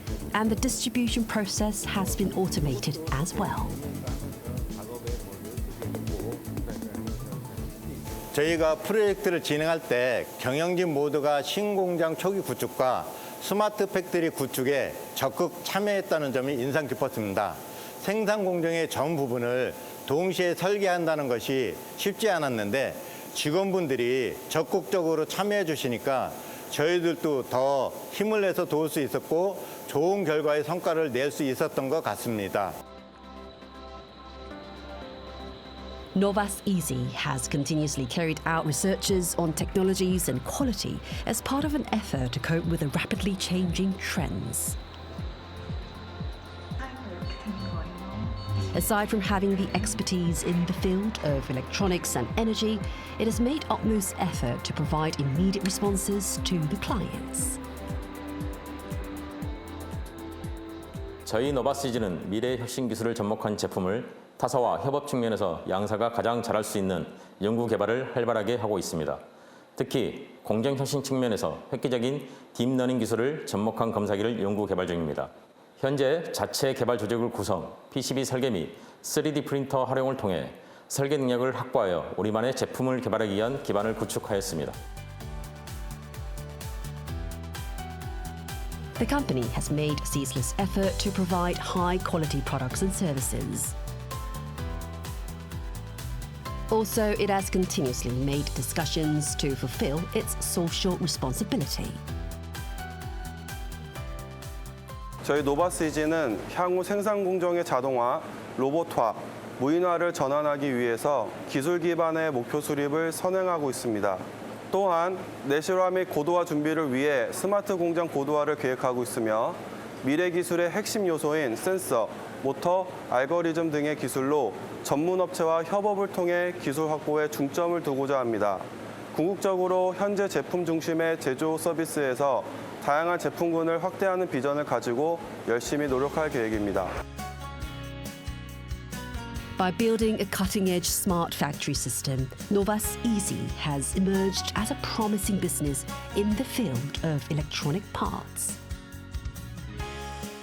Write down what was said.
and the distribution process has been automated as well. 저희가 프로젝트를 진행할 때 경영진 모두가 신공장 초기 구축과 스마트 팩토리 구축에 적극 참여했다는 점이 인상 깊었습니다. 생산 공정의 전 부분을 동시에 설계한다는 것이 쉽지 않았는데 직원분들이 적극적으로 참여해 주시니까 저희들도 더 힘을 내서 도울 수 있었고 좋은 결과의 성과를 낼 수 있었던 것 같습니다. Novas Easy has continuously carried out researches on technologies and quality as part of an effort to cope with the rapidly changing trends. Aside from having the expertise in the field of electronics and energy, it has made utmost effort to provide immediate responses to the clients. 저희 노바시즈는 미래 혁신 기술을 접목한 제품을 타사와 협업 측면에서 양사가 가장 잘할 수 있는 연구 개발을 활발하게 하고 있습니다. 특히 공정 혁신 측면에서 획기적인 딥러닝 기술을 접목한 검사기를 연구 개발 중입니다. 현재 자체 개발 조직을 구성, PCB 설계 및 3D 프린터 활용을 통해 설계 능력을 확보하여 우리만의 제품을 개발하기 위한 기반을 구축하였습니다. The company has made ceaseless effort to provide high quality products and services. Also, it has continuously made discussions to fulfill its social responsibility. 저희 노바스이지는 향후 생산 공정의 자동화, 로봇화, 무인화를 전환하기 위해서 기술 기반의 목표 수립을 선행하고 있습니다. 또한 내실화 및 고도화 준비를 위해 스마트 공장 고도화를 계획하고 있으며 미래 기술의 핵심 요소인 센서, 모터, 알고리즘 등의 기술로 전문 업체와 협업을 통해 기술 확보에 중점을 두고자 합니다. 궁극적으로 현재 제품 중심의 제조 서비스에서 다양한 제품군을 확대하는 비전을 가지고 열심히 노력할 계획입니다. By building a cutting edge smart factory system, Novas Easy has emerged as a promising business in the field of electronic parts.